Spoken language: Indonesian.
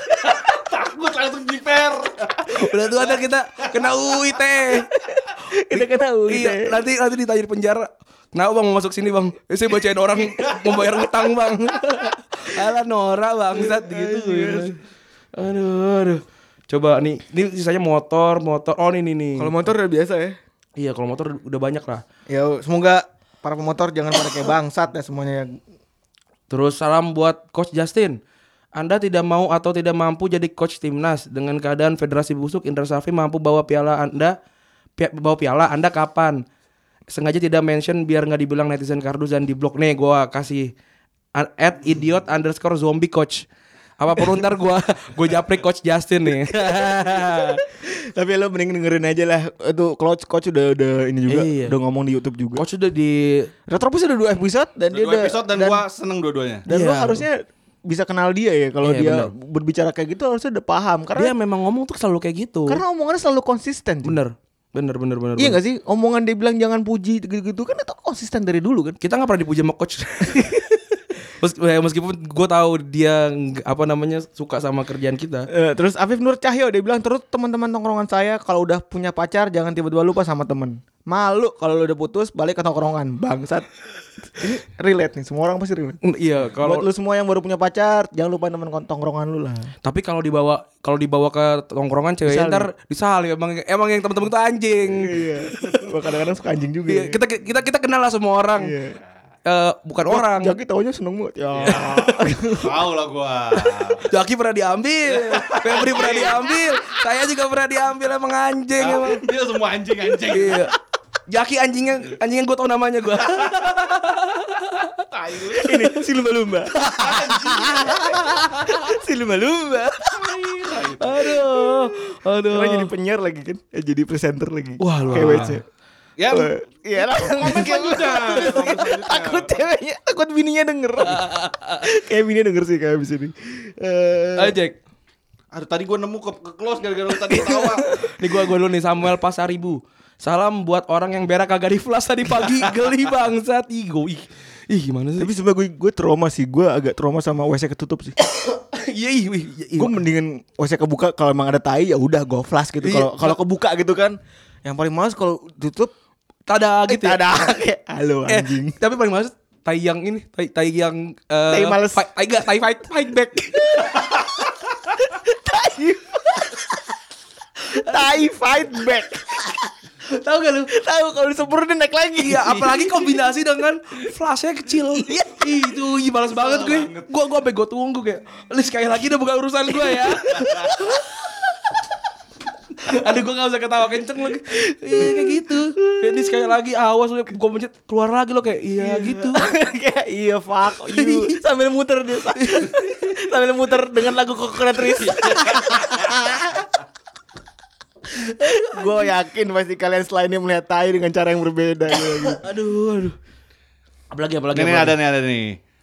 Takut langsung jiper Iya, udah tuh ada kita kena UIT kita kan tahu Iya, nanti nanti ditanya di penjara. Nah, Bang mau masuk sini, Bang. Eh, saya bacain orang membayar utang, Bang. Alah Nora, Bang. Zat, gitu. ya. Aduh, aduh. Coba nih, ini sisanya motor, motor. Oh, ini nih. kalau motor udah biasa ya Iya, kalau motor udah banyak lah. ya semoga para pemotor jangan pada kayak bangsat ya semuanya Terus salam buat Coach Justin. Anda tidak mau atau tidak mampu jadi coach timnas dengan keadaan federasi busuk Indra Safri mampu bawa piala Anda pi- bawa piala Anda kapan? Sengaja tidak mention biar nggak dibilang netizen kardus dan di blok nih gua kasih a- at idiot underscore zombie coach. Apa perlu ntar gua gua japri coach Justin nih. tapi lo mending dengerin aja lah itu coach coach udah udah ini juga Iya. udah ngomong di YouTube juga coach udah di Retropus udah dua episode dan Udah dia dua udah episode dan, gua seneng dua-duanya dan lo Iya. harusnya bisa kenal dia ya kalau Iya, dia benar. berbicara kayak gitu harusnya udah paham dia karena memang ngomong tuh selalu kayak gitu. karena omongannya selalu konsisten cuy. Bener, bener, bener, bener. Kan- Iya bener. gak sih? Omongan dia bilang jangan puji gitu-gitu kan itu konsisten dari dulu kan? kita nggak pernah dipuji sama coach Mes- eh, meskipun gue tahu dia nggak- apa namanya suka sama kerjaan kita Eh, terus Afif Nur Cahyo dia bilang terus teman-teman tongkrongan saya kalau udah punya pacar jangan tiba-tiba lupa sama temen. Malu kalau lu udah putus balik ke tongkrongan bangsat. Ini relate nih semua orang pasti relate. Mm, iya Buat kalau lu semua yang baru punya pacar jangan lupa teman tongkrongan lu lah. tapi kalau dibawa kalau dibawa ke tongkrongan cewek Disalib. ntar disalib emang emang yang temen-temen itu anjing Iya. Gua kadang-kadang suka anjing juga. Iya, ya. kita kita kita kenal lah sama orang Iya. Oh, Eh, bukan orang Jaki taunya seneng banget. Ya. Tahu lah gua Jaki pernah diambil Febri pernah Iya. diambil saya juga pernah diambil emang anjing emang Dia semua anjing-anjing iya Jaki anjingnya anjingnya gue tau namanya gue Tai lu. Ini si lumba-lumba. si lumba-lumba. aduh aduh Karena jadi penyiar lagi kan. Eh, jadi presenter lagi. Wah, lu. Kayak WC. Ya gitu. Wah, Iya lah. Komen selanjutnya Komen selanjutnya. Takut ceweknya, takut bininya denger. kayak bininya denger sih kayak abis ini. Eh, Ayo, Jack Aduh tadi gua nemu ke, ke close gara-gara lu tadi ketawa Iya. Nih gua gua dulu nih Samuel Pasaribu. Salam buat orang yang berak kagak di flash tadi pagi geli bangsat ih gua- ih. Ih gimana sih? tapi sebenernya gue, gue trauma sih Gue agak trauma sama WC ketutup sih Iya ih, ih, ih. Gue mendingan WC kebuka kalau emang ada tai ya udah gue flash gitu Kalau Iya. kalau kebuka gitu kan Yang paling males kalau tutup tada gitu. ya. Ada Iya. kayak Halo Eh, anjing tapi paling males tai yang ini, tai tai yang eh, Tai males. fight- Tai enggak, tai fight fight back. Tai fight back Tahu gak lu? Tahu kalau disemprotin naik lagi Iya, apalagi kombinasi dengan flashnya kecil. Ih, Itu ih males Iya. banget gue. Gua gua sampai gua tunggu kayak, "Li sekali lagi udah bukan urusan gua ya." Aduh gue gak usah ketawa kenceng lagi Iya kayak gitu Jadi sekali lagi awas lu Gue pencet keluar lagi lo kayak Iya gitu kayak iya fuck you sambil muter dia sambil muter dengan lagu kokretris Gue yakin pasti kalian selainnya melihat tai dengan cara yang berbeda. gitu. aduh, aduh. Apalagi apalagi. Ini nih, apalagi. ada nih ada nih.